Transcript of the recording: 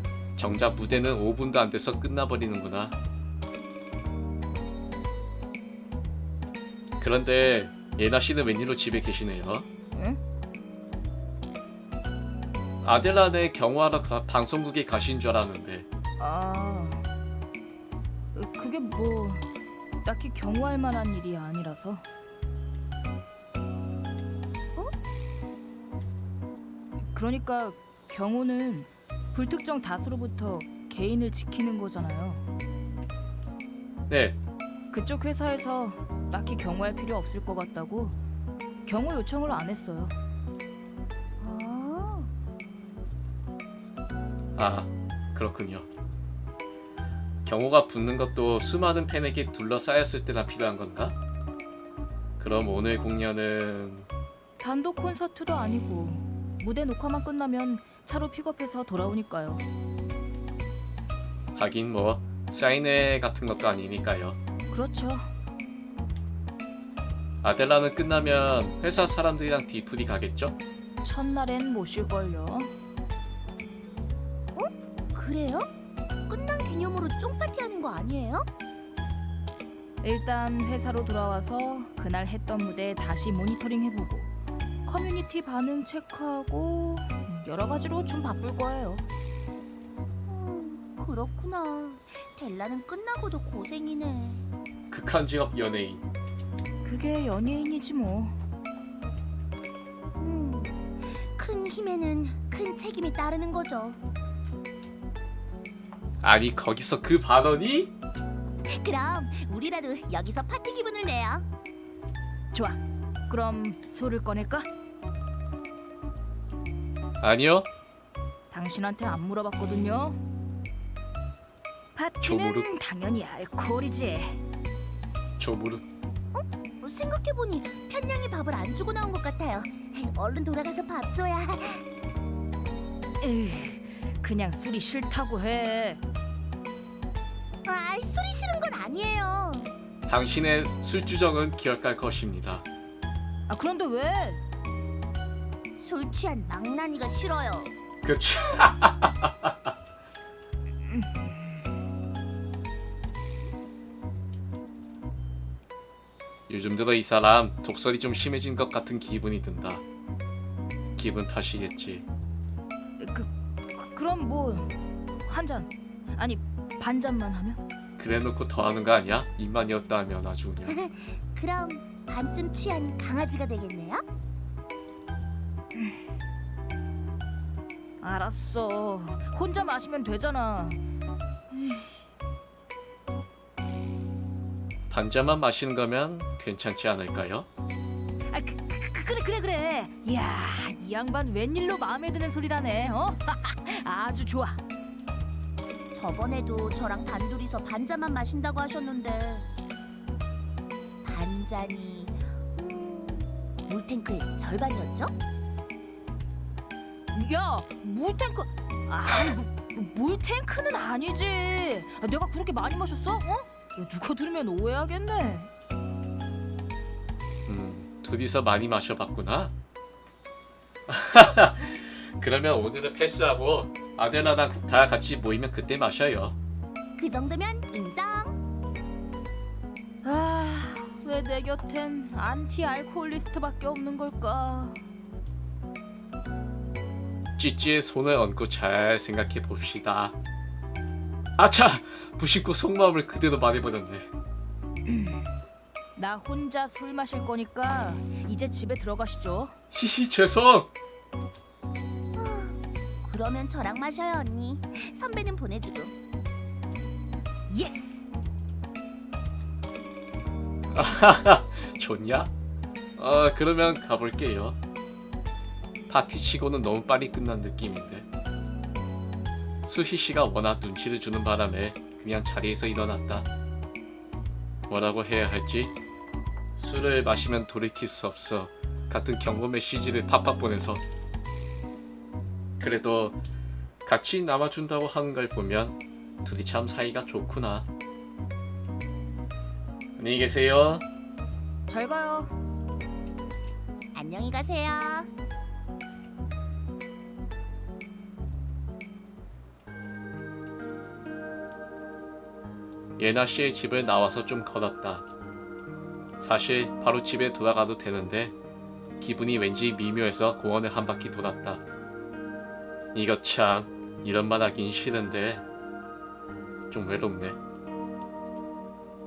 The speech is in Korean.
정작 무대는 5분도 안 돼서 끝나버리는구나. 그런데 예나 씨는 웬일로 집에 계시네요? 응? 아델란에 경호하러 가- 방송국에 가신 줄 알았는데 아, 그게 뭐 딱히 경호할 만한 일이 아니라서. 그러니까 경호는 불특정 다수로부터 개인을 지키는 거잖아요. 네 그쪽 회사에서 딱히 경호할 필요 없을 것 같다고 경호 요청을 안 했어요. 아, 아, 그렇군요. 경호가 붙는 것도 수많은 팬에게 둘러싸였을 때나 필요한 건가? 그럼 오늘 공연은 단독 콘서트도 아니고 무대 녹화만 끝나면 차로 픽업해서 돌아오니까요. 하긴 뭐 사인회 같은 것도 아니니까요. 그렇죠. 아델라는 끝나면 회사 사람들이랑 디프리 가겠죠? 첫날엔 못 쉴걸요. 그래요? 끝난 기념으로 쫑파티 하는 거 아니에요? 일단 회사로 돌아와서 그날 했던 무대 다시 모니터링 해보고 커뮤니티 반응 체크하고 여러 가지로 좀 바쁠 거예요. 음, 그렇구나. 델라는 끝나고도 고생이네. 극한 직업 연예인. 그게 연예인이지 뭐. 음, 큰 힘에는 큰 책임이 따르는 거죠. 아니 거기서 그 발언이? 그럼 우리라도 여기서 파티 기분을 내요. 좋아. 그럼 술을 꺼낼까? 아니요. 당신한테 안 물어봤거든요. 파티는 조무룩. 당연히 알코올이지. 저 무릎. 생각해보니 편냥이 밥을 안 주고 나온 것 같아요. 얼른 돌아가서 밥 줘야. 에이, 그냥 술이 싫다고 해. 아, 술이 싫은 건 아니에요. 당신의 술주정은 기억할 것입니다. 아 그런데 왜? 술 취한 망나니가 싫어요. 그치? 요즘 들어 이 사람 독설이 좀 심해진 것 같은 기분이 든다. 기분 탓이겠지. 그 그럼 뭐 한 잔 아니 반 잔만 하면? 그래놓고 더하는 거 아니야? 입만이었다 하면 아주 그냥. 그럼 반쯤 취한 강아지가 되겠네요. 알았어. 혼자 마시면 되잖아. 반잔만 마시는 거면 괜찮지 않을까요? 아 그, 그, 그래 그래 그래. 이야 이 양반 웬일로 마음에 드는 소리라네. 어? 아주 좋아. 저번에도 저랑 단둘이서 반잔만 마신다고 하셨는데 반 잔이 음, 물탱크의 절반이었죠? 야 물탱크 아니 뭐, 물탱크는 아니지. 아, 내가 그렇게 많이 마셨어? 어? 야, 누가 들으면 오해하겠네. 음, 둘이서 많이 마셔봤구나. 그러면 오늘은 패스하고 아델라랑 다 같이 모이면 그때 마셔요. 그 정도면 인정. 아, 왜 내 곁엔 안티 알코올리스트밖에 없는 걸까? 찌찌의 손을 얹고 잘 생각해 봅시다. 아차! 부신고 속마음을 그대로 말해버렸네. 나 혼자 술 마실 거니까 이제 집에 들어가시죠. 히히 죄송! 그러면 저랑 마셔요 언니. 선배는 보내주고. 예스! 좋냐? 어 그러면 가볼게요. 파티 치고는 너무 빨리 끝난 느낌인데. 수희 씨가 워낙 눈치를 주는 바람에 그냥 자리에서 일어났다. 뭐라고 해야 할지? 술을 마시면 돌이킬 수 없어. 같은 경고 메시지를 팍팍 보내서. 그래도 같이 남아준다고 하는 걸 보면 둘이 참 사이가 좋구나. 안녕히 계세요. 잘 가요. 안녕히 가세요. 예나 씨의 집을 나와서 좀 걸었다. 사실 바로 집에 돌아가도 되는데 기분이 왠지 미묘해서 공원을 한 바퀴 돌았다. 이거 참 이런 말 하긴 싫은데 좀 외롭네.